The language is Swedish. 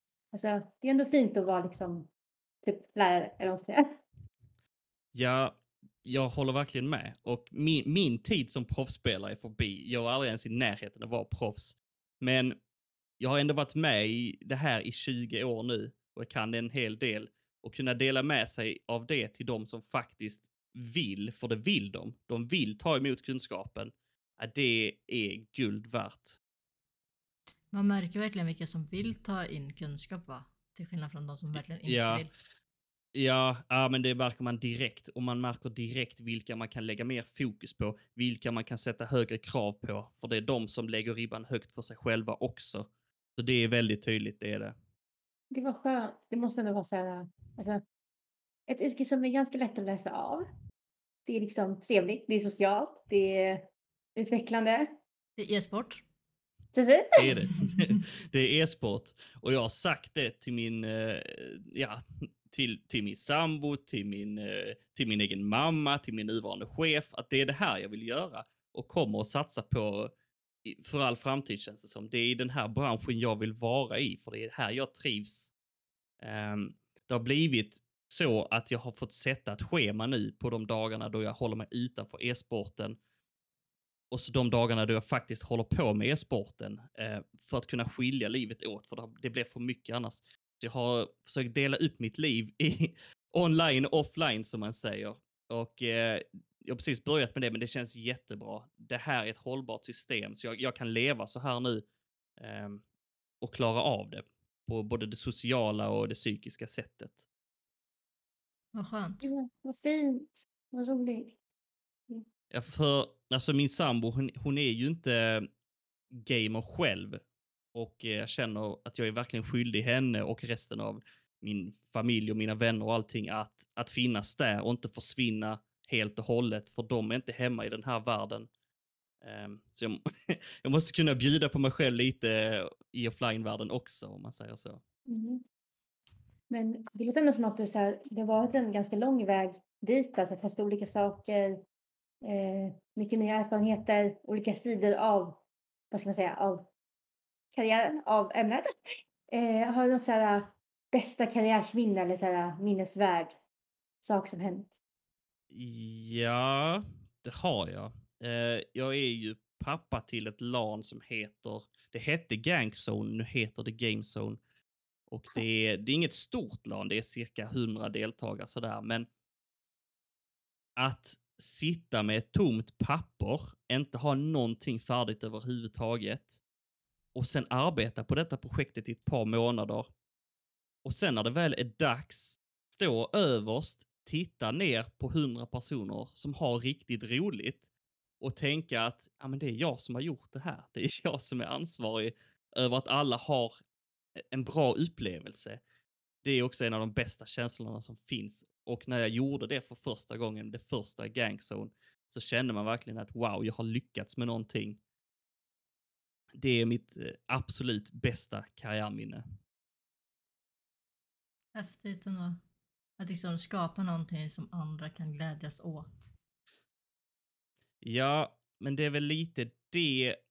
alltså, det är ändå fint att vara liksom, typ lärare, eller vad ska säga. Ja, jag håller verkligen med. Och min, min tid som proffsspelare är förbi. Jag var aldrig ens i närheten av att vara proffs. Men jag har ändå varit med i det här i 20 år nu och jag kan en hel del. Och kunna dela med sig av det till de som faktiskt vill, för det vill de. De vill ta emot kunskapen. Det är guld värt. Man märker verkligen vilka som vill ta in kunskap va? Till skillnad från de som verkligen inte Ja. vill. Ja, ja, men det märker man direkt och man märker direkt vilka man kan lägga mer fokus på, vilka man kan sätta högre krav på, för det är de som lägger ribban högt för sig själva också. Så det är väldigt tydligt, det är det. Det var skönt. Det måste ändå vara så här, alltså, ett yrke som är ganska lätt att läsa av. Det är liksom trevligt, det är socialt, det är utvecklande. Det är e-sport. Precis. Det är det. det är e-sport. Och jag har sagt det till min, eh, ja, till, till min sambo, till min, eh, till min egen mamma, till min nuvarande chef, att det är det här jag vill göra och kommer att satsa på för all framtid känns det som. Det är i den här branschen jag vill vara i, för det är här jag trivs. Um, det har blivit så att jag har fått sätta ett schema nu på de dagarna då jag håller mig utanför e-sporten och så de dagarna då jag faktiskt håller på med e-sporten eh, för att kunna skilja livet åt, för det- det blir för mycket annars. Så jag har försökt dela upp mitt liv i online och offline som man säger. Och eh, jag har precis börjat med det, men det känns jättebra. Det här är ett hållbart system, så jag, jag kan leva så här nu ehm, och klara av det på både det sociala och det psykiska sättet. Vad skönt. Ja, vad fint. Vad roligt. Ja, för alltså min sambo, hon, hon är ju inte gamer själv. Och eh, jag känner att jag är verkligen skyldig henne och resten av min familj och mina vänner och allting att, att finnas där och inte försvinna helt och hållet, för de är inte hemma i den här världen. Ehm, så jag, jag måste kunna bjuda på mig själv lite i offline-världen också, om man säger så. Mm. Men det låter ändå som att du, så här, det har varit en ganska lång väg dit, alltså att testa olika saker, eh, mycket nya erfarenheter, olika sidor av, vad ska man säga, av karriären, av ämnet. Eh, har du något så här bästa karriärsminne eller så här minnesvärd sak som hänt? Ja, det har jag. Eh, jag är ju pappa till ett LAN som heter, det hette Gangzone, nu heter det Gamezone. Och det är, det är inget stort LAN, det är cirka 100 deltagare sådär, men att sitta med ett tomt papper, inte ha någonting färdigt överhuvudtaget och sen arbeta på detta projektet i ett par månader. Och sen när det väl är dags, stå överst, titta ner på hundra personer som har riktigt roligt och tänka att ja, men det är jag som har gjort det här. Det är jag som är ansvarig över att alla har e-, en bra upplevelse. Det är också en av de bästa känslorna som finns. Och när jag gjorde det för första gången, det första Gangzone, så kände man verkligen att wow, jag har lyckats med någonting. Det är mitt eh, absolut bästa karriärminne. Häftigt ändå. Att liksom skapa någonting som andra kan glädjas åt. Ja, men det är väl lite det.